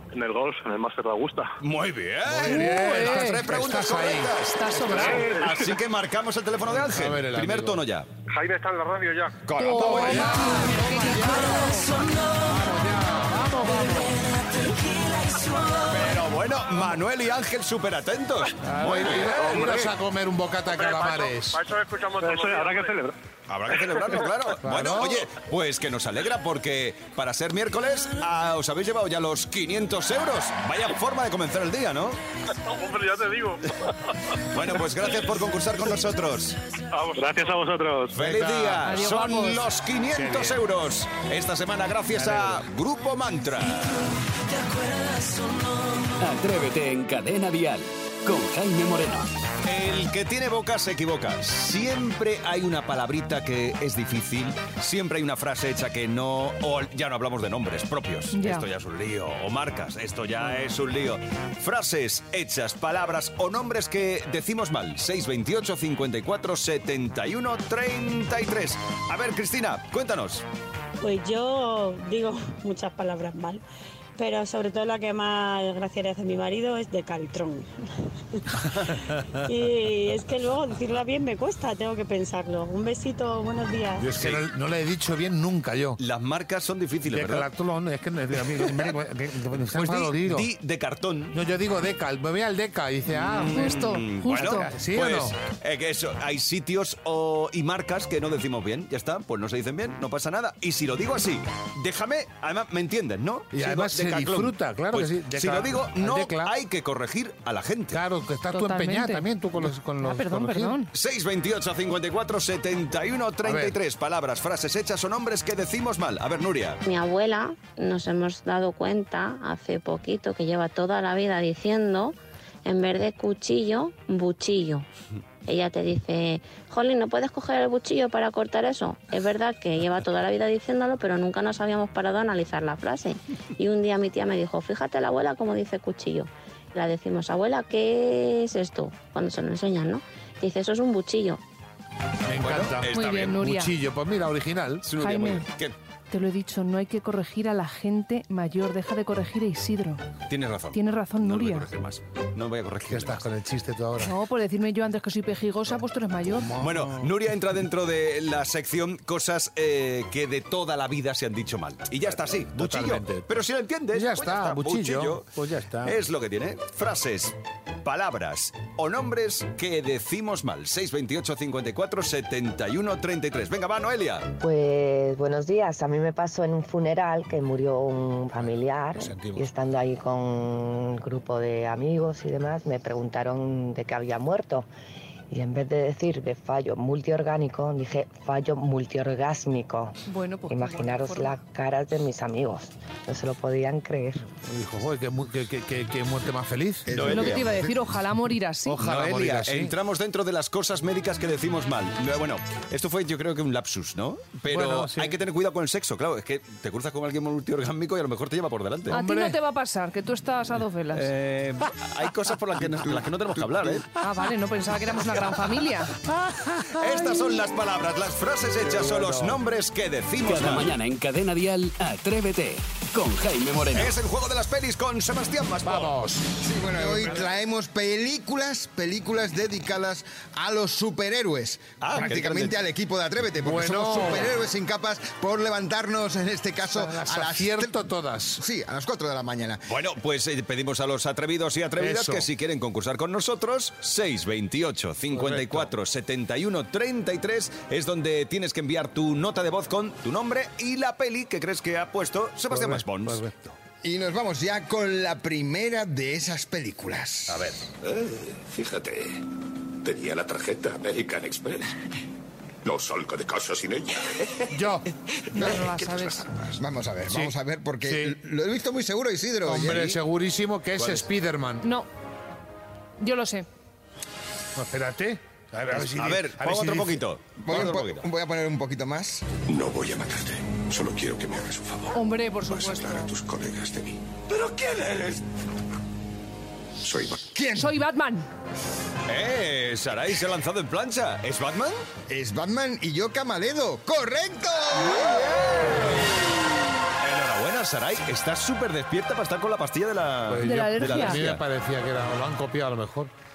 En el golf, en el Master de Augusta. Muy bien. Muy bien. Las tres preguntas Estás ahí. correctas. Está sobrado. Uh. Así que marcamos el teléfono de Ángel. A ver, el Primer amigo. tono ya. Jaime está en la radio ya. Toma ya. Pero bueno, Manuel y Ángel súper atentos. Ah, Muy bien. Vamos a comer un bocata de calamares. eso escuchamos Eso habrá que celebrar. Habrá que celebrarlo, claro. Bueno, oye, pues que nos alegra porque para ser miércoles ah, os habéis llevado ya los 500 euros. Vaya forma de comenzar el día, ¿no? Hombre, ya te digo. Bueno, pues gracias por concursar con nosotros. Vamos. Gracias a vosotros. ¡Feliz día! Adiós, Son guapos. los 500 bien. euros. Esta semana gracias a Grupo Mantra. ¿Te acuerdas o no? Atrévete en Cadena Dial con Jaime Moreno. El que tiene boca se equivoca. Siempre hay una palabrita que es difícil, siempre hay una frase hecha que no... o ya no hablamos de nombres propios. Ya. Esto ya es un lío. O marcas, esto ya es un lío. Frases hechas, palabras o nombres que decimos mal. 628 54 71 33. A ver, Cristina, cuéntanos. Pues yo digo muchas palabras mal, pero sobre todo la que más gracia le hace a mi marido es de caltrón. y es que luego decirla bien me cuesta, tengo que pensarlo. Un besito, buenos días. Yo es que no, no le he dicho bien nunca yo. Las marcas son difíciles, De ¿verdad? calatrón, es que no- a mí- me- me- me- me- Pues me- lo di, digo. di de cartón. No, yo digo decal, me voy al deca y dice, ah, Justo, Mm, justo. Bueno, ¿Sí o pues, no? eh, que eso, hay sitios o, y marcas que no decimos bien, ya está, pues no se dicen bien, no pasa nada. Y si lo digo así, déjame, además me entienden, ¿no? Y Sigo además se Decathlon. disfruta, claro que sí, pues, si Deca- lo digo, no Decla. hay que corregir a la gente. claro, que estás tú Totalmente. empeñada también, tú con los. Con los ah, perdón, con los perdón. 628 54 71 33. Palabras, frases hechas o nombres que decimos mal. A ver, Nuria. Mi abuela nos hemos dado cuenta hace poquito que lleva toda la vida diciendo, en vez de cuchillo, buchillo. Ella te dice, Jolín, ¿no puedes coger el buchillo para cortar eso? Es verdad que lleva toda la vida diciéndolo, pero nunca nos habíamos parado a analizar la frase. Y un día mi tía me dijo, fíjate la abuela cómo dice cuchillo. La decimos, abuela, ¿qué es esto? Cuando se lo enseñan, ¿no? Dice, eso es un buchillo. Me encanta. Muy bien, bien, Nuria. Cuchillo, pues mira, original. Sí, Nuria, Jaime. muy bien. ¿Qué? Te lo he dicho, no hay que corregir a la gente mayor. Deja de corregir a Isidro. Tienes razón. Tienes razón, no Nuria. No voy a corregir más. No voy a corregir Ya estás más. con el chiste tú ahora. No, por decirme yo antes que soy pejigosa, pues tú eres mayor. Bueno, Nuria entra dentro de la sección cosas eh, que de toda la vida se han dicho mal. Y ya está así, buchillo. Totalmente. Pero si lo entiendes, Ya pues está, buchillo. Pues ya está. Es lo que tiene. Frases, palabras o nombres que decimos mal. 628 54 71 33. Venga, va, Noelia. Pues buenos días. A mí me pasó en un funeral que murió un familiar sentimos. y estando ahí con un grupo de amigos y demás me preguntaron de qué había muerto. Y en vez de decir de fallo multiorgánico, dije fallo multiorgásmico. Bueno, pues. qué buena Imaginaros forma. las caras de mis amigos. No se lo podían creer. Y dijo, joder, qué, mu- qué- qué- qué- qué muerte más feliz. No, Es lo que te iba a decir, ojalá morir así. Ojalá Noelia, morir así. entramos dentro de las cosas médicas que decimos mal. Lo- Bueno, esto fue yo creo que un lapsus, ¿no? Pero Bueno, sí. hay que tener cuidado con el sexo, claro. Es que te cruzas con alguien multiorgánico y a lo mejor te lleva por delante. A ti Hombre. no te va a pasar, que tú estás a dos velas. Eh, hay cosas por las que, no- las que no tenemos que hablar, ¿eh? Ah, vale, no pensaba que éramos una gran familia. Estas son las palabras, las frases hechas o los nombres que decimos Cada mal. mañana en Cadena Dial, Atrévete con Jaime Moreno. Es el juego de las pelis con Sebastián Maspó. Vamos. Sí, bueno, hoy traemos películas, películas dedicadas a los superhéroes. Ah, prácticamente qué al equipo de Atrévete, porque Bueno. somos superhéroes sin capas por levantarnos, en este caso, A las cierto acierto todas. Sí, a las 4 de la mañana. Bueno, pues eh, pedimos a los atrevidos y atrevidas Eso. que si quieren concursar con nosotros, 628 54 71 33 es donde tienes que enviar tu nota de voz con tu nombre y la peli que crees que ha puesto Sebastián Maspons. Perfecto. Y nos vamos ya con la primera de esas películas. A ver. Eh, fíjate, tenía la tarjeta American Express. No salgo de casa sin ella. Yo. No no la sabes. Vamos a ver, Sí. vamos a ver, porque Sí. lo he visto muy seguro, Isidro. Hombre, segurísimo que es ¿Cuál es? Spiderman. No. Yo lo sé. No, espérate. A ver, si Pues, A di- ver, a pon si otro dice- poquito. Voy, pon un otro po- poquito. voy a poner un poquito más. No voy a matarte. Solo quiero que me hagas un favor. Hombre, por Vas a supuesto. hablar a tus colegas de mí. ¿Pero quién eres? Soy Ba- ¿Quién? Soy Batman. ¡Eh! Sarai se ha lanzado en plancha. ¿Es Batman? Es Batman y yo Camaledo. ¡Correcto! Enhorabuena, Sarai. Estás súper despierta para estar con la pastilla de la, Pues De la yo- alergia. A mí me parecía que era, lo han copiado a lo mejor.